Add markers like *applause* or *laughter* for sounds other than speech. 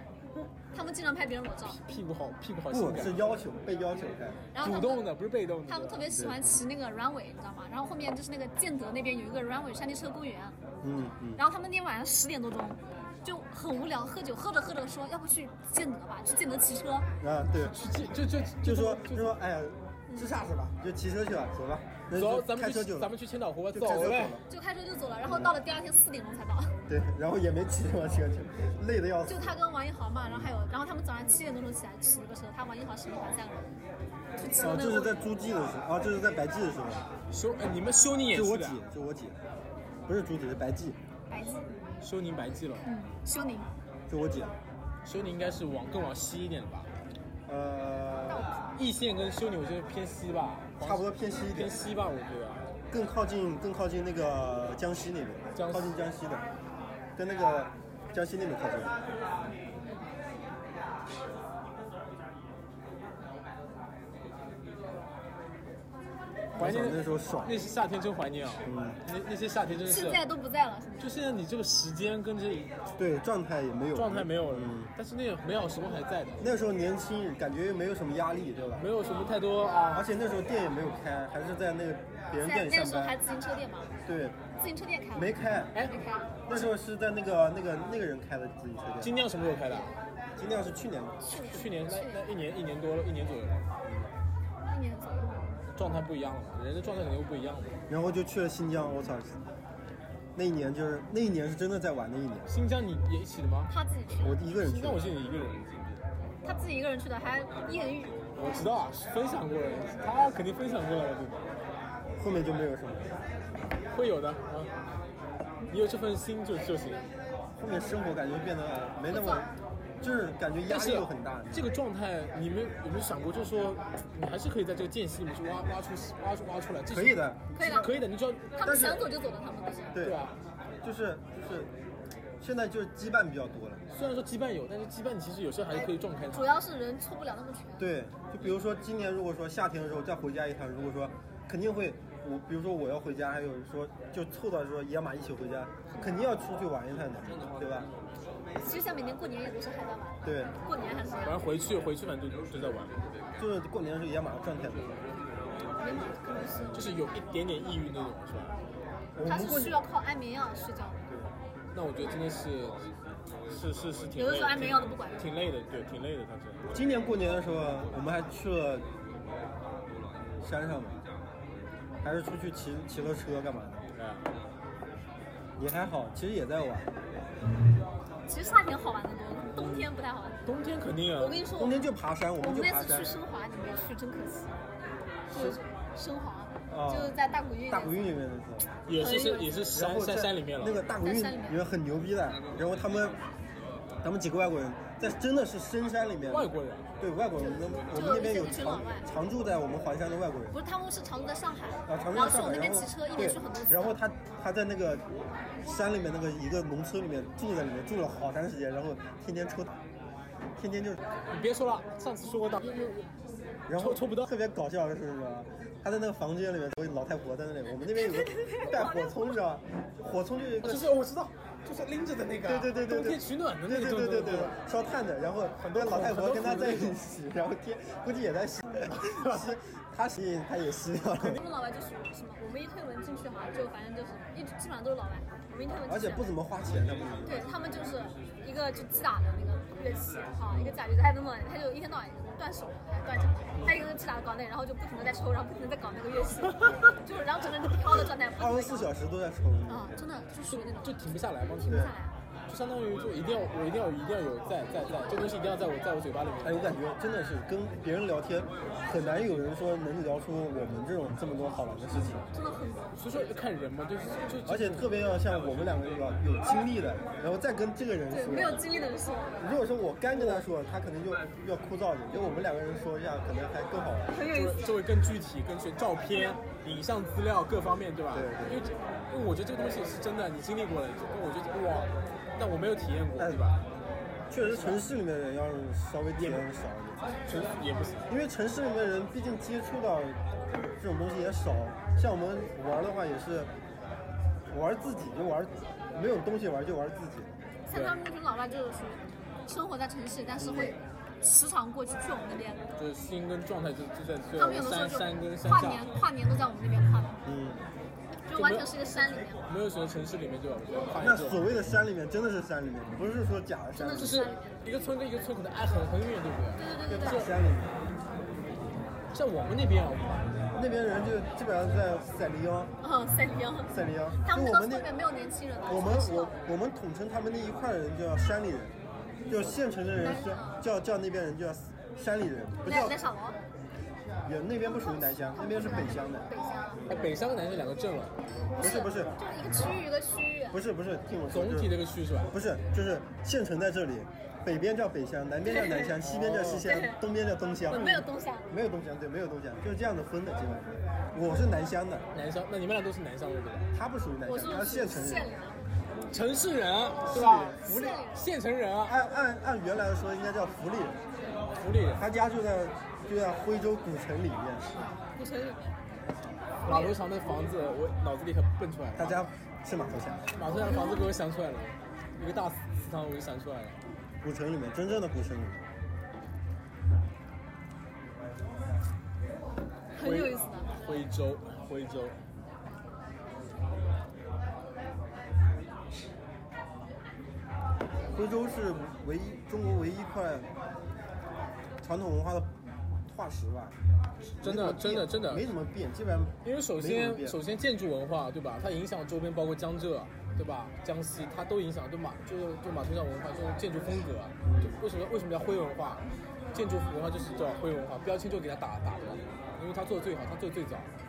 他们经常拍别人裸照，屁股好，屁股好性不感啊是。要求被要求开。然后主他动们。的，不是被动的。他们特别喜欢骑那个软尾，你知道吗？然后后面就是那个建德那边有一个软尾山地车公园，嗯嗯，然后他们那天晚上十点多钟就很无聊，喝酒喝着喝着说要不去建德吧，去建德骑车。啊对，就就就就说就就说哎呀，自杀是吧？就骑车去吧，走吧。那就走，咱开们车去就咱们去千岛湖吧，就走开车走呗了。。就开车就走了，然后到了第二天四点钟才到。对，然后也没骑什么车去，累的要死就。他跟王一豪嘛，然后还有，然后他们早上七点多钟起来骑了个车，他王一豪、沈一凡三个人去骑哦，那这是在个。诸暨的时候，哦，这是在白暨的时候，修，哎你们修你也就是我的姐，就我姐，不是诸暨，是白暨，白记，修宁白记了，嗯，休宁，就我姐。修宁应该是往更往西一点的吧。呃，易县跟修宁我觉得偏西吧，差不多偏西一点偏，西吧，我觉得。更靠近更靠近那个江西那边，江西靠近江西的，跟那个江西那边靠近。怀我念操那时候爽那，些夏天真怀念啊，嗯，那那些夏天真的是现。在都不在了，现在就现在你这个时间跟这对，状态也没有，状态没有了嗯，但是那个美好时光还在的，那时候年轻，感觉又没有什么压力，对吧？没有什么太多啊而且那时候店也没有开，还是在那个别人在店里那上个时候还班。自行车店嘛，对，自行车店开了，没开。哎没开，那时候是在那个那个那个人开的自行车店。精酿什么时候开的啊？金亮是去年的，去年去年那去那一年一年多了，一年左右了，年一年左右，状态不一样了嘛，人的状态肯定会不一样的。然后就去了新疆。我操，那一年就是那一年是真的在玩的一年，新疆你也一起的吗？他自己去我的，一个人新去疆的我。记得你一个人，他自己一个人去的，还艳遇，我知道啊，分享过了，他肯定分享过了，对吧？后面就没有什么，会有的啊。你有这份心就就行，后面生活感觉变得没那么，就是感觉压但力是又很大。这个状态，你们有没有想过，就是说，你还是可以在这个间隙里面去挖挖出挖出挖出来，这是可以，的，可以了，可以的，你只要他但们是想走就走的，他们都是。对对，啊吧？就是就是，现在就是羁绊比较多了。虽然说羁绊有，但是羁绊其实有时候还是可以撞开的。主要是人搓不了那么全。对，就比如说今年如果说夏天的时候再回家一趟，如果说肯定会，我比如说我要回家，还有说就凑到说野马一起回家，肯定要出去玩一趟的，对吧？其实像每年过年也都是还在玩，对，过年还是嗯反正回去回去反正就就在玩，就是过年的时候野马状态不错。没马可能是，就是有一点点抑郁那种，是吧？我他们过是需年要靠安眠药睡觉的，那我觉得真的是是是是挺有累的时候的，安眠药都不管用。挺累的，对，挺累的，他是。今年过年的时候，我们还去了山上嘛，还是出去骑骑了车干嘛的，哎，也还好，其实也在玩。其实夏天好玩的多，冬天不太好玩。冬天肯定啊我，跟你说，我嗯冬天们就爬山，我我们们就那爬次山去。升华，你没去，真可惜。就是升华啊，就是在大古运。大古运里面那次，也是是可以也是然山后山在山里面了。那个大古运在山里面里面很牛逼的，然后他们咱们几个外国人在真的是深山里面，外国人，对外国人，我们我就们那边就有一群常老外常住在我们环山的外国人。不是，他们是常住在上海，啊，常然州后上海，去我那然边后骑车，一对年去很多次。然后他他在那个山里面那个一个农村里面住在里面住了好长时间，然后天天抽，天天就，你别说了，上次说过的，然后抽抽不到特别搞笑的是什么？他在那个房间里面，有老太婆在那里，我们那边有 *laughs* 个带火葱知道吧？火葱就有一个啊就。是我知道，就是拎着的那个，对对对对对，冬天取暖的那个，对对对对对吧。烧炭的，然后很多老太婆跟他在一起，然后天估计也在 *laughs* 吸，吸他吸他也吸掉了，我们老外就是什么，我们一推门进去哈，就反正就是一直基本上都是老外，我们一推门进去，而且不怎么花钱，他们对他们就是一个就击打的那个乐器哈，一个假就是他那么他就一天到晚断手还断脚，他一个击打搞那个，然后就不停的在抽，然后不停的在搞那个乐器， *laughs* 就是然后整个人就飘的状态，不停二地十四小时都在抽。搞啊，真的就属于那种就停不下来吗？停不下来。就相当于就一定要我一定要一定要有在在在，这东西一定要在我在我嘴巴里哎，我面。感觉真的是跟别人聊天，很难有人说能聊出我们这种这么多好玩的事情，真的很多，所以说要看人嘛，就是就就而且特别要像我们两个一样有经历的，然后再跟这个人对，说没。有经历的人是我如果说我干跟他说，他可能就要枯燥一点，因为我们两个人说一下，可能还更好玩。很有就意会思。就会更具体，更去照片、影像资料各方面，对吧？对对因为这因为我觉得这个东西是真的，你经历过了，就跟我觉得哇，但我没有体验过，哎对吧？确实，城市里面的人要是稍微体验少一点。真也不行。因为城市里面的人毕竟接触到这种东西也少，像我们玩的话也是玩自己，就玩没有东西玩就玩自己。像他们那群老外就是属于生活在城市，但是会时常过去去我们那边，就是心跟状态就就在就他们有的时候山就山跟山跨下，年跨年都在我们那边跨的，嗯，就完全是一个山里面。没有什么城市里面就有就有跨那年这种所谓的山里面真的是山里面，不是说假的山里真的面，就是一个村跟一个村可能挨很很远，对不对？对对对大对对，山里面。像我们那边啊，那边人就基本上在塞里昂，嗯，三幺。塞里昂，他就们那我个们那村里没有年轻人吧？我们就是我我们统称他们那一块人叫山里人，就县城的人是叫叫那边人叫山里人，不那叫那啥了？也那边不属于南乡，那边是北乡的。北乡，哎北山和南山两个镇了，不是不是啊就是一个区域一个区域。不是不是，听我说，总就是体这个区是吧？不是，就是县城在这里，北边叫北乡，南边叫南乡，西边叫西乡对，东边叫东乡。没有东乡，啊没有东啊乡，对，没有东乡，就是这样的分的，基本上。我是南乡的，南山，那你们俩都是南山对不对？他不属于南我乡，他是是县城县人里。的，城市人啊，对吧？福利，县城人啊，按按按原来说应该叫福利人，福利人，他家就在就在徽州古城里面，古城里面。马头桥那房子，我脑子里可蹦出来了。他家是马头峡，马头桥房子给我想出来了，一个大祠堂我就想出来了。古城里面真正的古城里面。很有意思的。徽州，徽州，徽州是唯一中国唯一一块传统文化的化石吧，真的没怎么变真的真的没怎么变，基本上因为首没怎么先变首先建筑文化对吧？它影响周边，包括江浙对吧？江西它都影响，就马就就马头桥文化，就是建筑风格，就为什么为什么叫徽文化？建筑文化就是叫徽文化，标签就给它打打了，因为它做的最好，它做的最早。